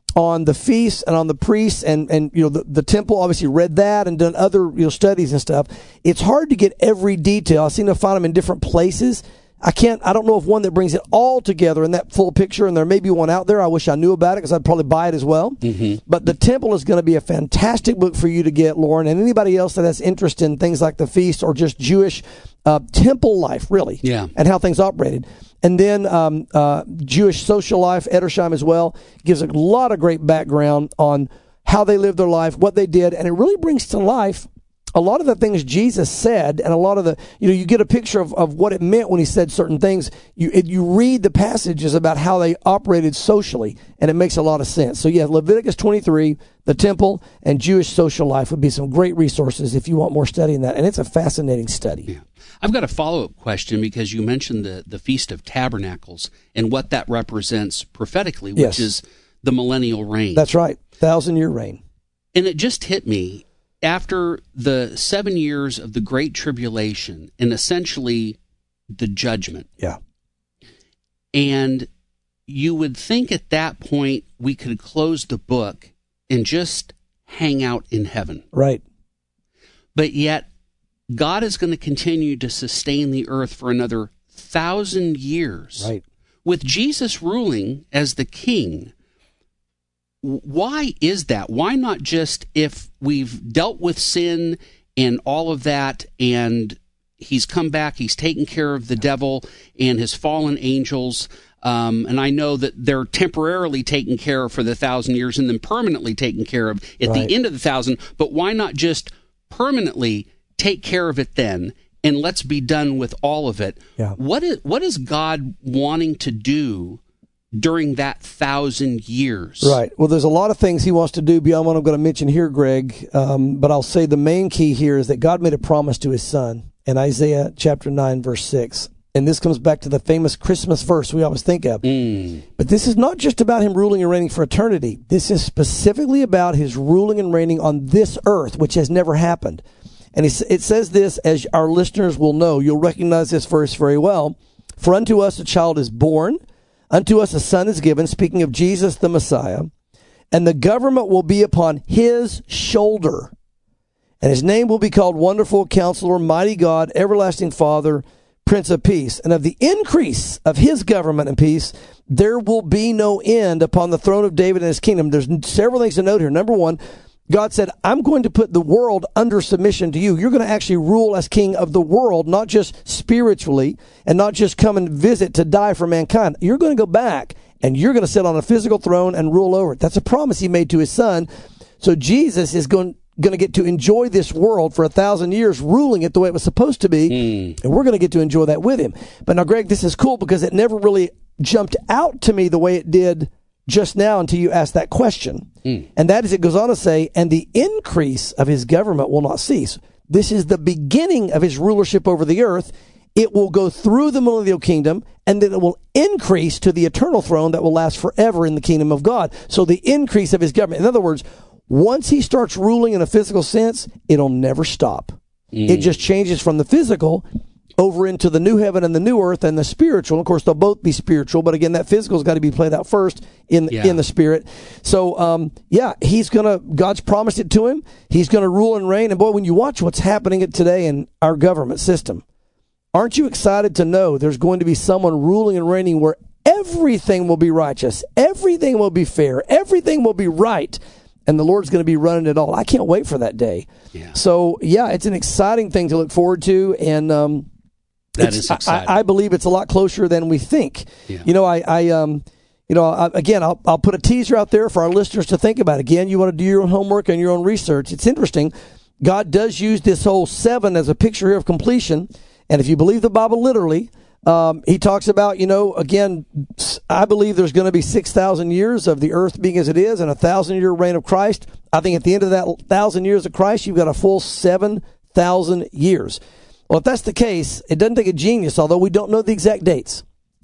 on the feasts and on the priests and, and you know the, the temple obviously read that and done other you know studies and stuff it's hard to get every detail i seem to find them in different places i can't i don't know of one that brings it all together in that full picture and there may be one out there i wish i knew about it because i'd probably buy it as well but the temple is going to be a fantastic book for you to get lauren and anybody else that has interest in things like the feast or just jewish uh, temple life really Yeah. and how things operated. And then um, uh, Jewish social life, Edersheim as well, gives a lot of great background on how they lived their life, what they did, and it really brings to life a lot of the things Jesus said, and a lot of the, you know, you get a picture of, of what it meant when he said certain things. You it, you read the passages about how they operated socially, and it makes a lot of sense. So yeah, Leviticus 23, the temple, and Jewish social life would be some great resources if you want more study in that, and it's a fascinating study. Yeah. I've got a follow up question because you mentioned the, the Feast of Tabernacles and what that represents prophetically, which Yes. is the millennial reign. That's right, thousand year reign. and it just hit me after the seven years of the Great Tribulation and essentially the judgment. Yeah. And you would think at that point we could close the book and just hang out in heaven. Right. But yet, God is going to continue to sustain the earth for another thousand years. Right. With Jesus ruling as the king, why is that? Why not just if we've dealt with sin and all of that and he's come back, he's taken care of the devil and his fallen angels. Um, and I know that they're temporarily taken care of for the thousand years and then permanently taken care of at Right. the end of the thousand. But why not just permanently take care of it then? And let's be done with all of it. Yeah. What is what is God wanting to do during that thousand years? Right. Well, there's a lot of things he wants to do beyond what I'm going to mention here, Greg. Um, but I'll say the main key here is that God made a promise to his son in Isaiah chapter 9, verse 6. And this comes back to the famous Christmas verse we always think of. But this is not just about him ruling and reigning for eternity. This is specifically about his ruling and reigning on this earth, which has never happened. And it says this, as our listeners will know, you'll recognize this verse very well. For unto us a child is born, unto us a son is given, speaking of Jesus the Messiah, and the government will be upon his shoulder. And his name will be called Wonderful Counselor, Mighty God, Everlasting Father, Prince of Peace. And of the increase of his government and peace, there will be no end upon the throne of David and his kingdom. There's several things to note here. Number one, God said, I'm going to put the world under submission to you. You're going to actually rule as king of the world, not just spiritually and not just come and visit to die for mankind. You're going to go back and you're going to sit on a physical throne and rule over it. That's a promise he made to his son. So Jesus is going, going to get to enjoy this world for a thousand years, ruling it the way it was supposed to be. Hmm. And we're going to get to enjoy that with him. But now, Greg, this is cool because it never really jumped out to me the way it did just now until you asked that question. And that is, it goes on to say, and the increase of his government will not cease. This is the beginning of his rulership over the earth. it will go through the millennial kingdom and then it will increase to the eternal throne that will last forever in the kingdom of God. So the increase of his government. In other words, once he starts ruling in a physical sense, it'll never stop. Mm. It just changes from the physical over into the new heaven and the new earth and the spiritual. Of course, they'll both be spiritual, but again, that physical has got to be played out first in yeah. in the spirit. So, um, yeah, he's gonna. God's promised it to him. He's gonna rule and reign. And boy, when you watch what's happening today in our government system, aren't you excited to know there's going to be someone ruling and reigning where everything will be righteous, everything will be fair, everything will be right, and the Lord's going to be running it all. I can't wait for that day. Yeah. So, yeah, it's an exciting thing to look forward to, and. Um, that is exciting. I, I, believe it's a lot closer than we think. Yeah. You know, I, I um, you know, I, again, I'll, I'll put a teaser out there for our listeners to think about. Again, you want to do your own homework and your own research. It's interesting. God does use this whole seven as a picture here of completion. And if you believe the Bible literally, um, he talks about, you know, again, I believe there's going to be 6,000 years of the earth being as it is and a thousand year reign of Christ. I think at the end of that thousand years of Christ, you've got a full 7,000 years. Well, if that's the case, it doesn't take a genius, although we don't know the exact dates.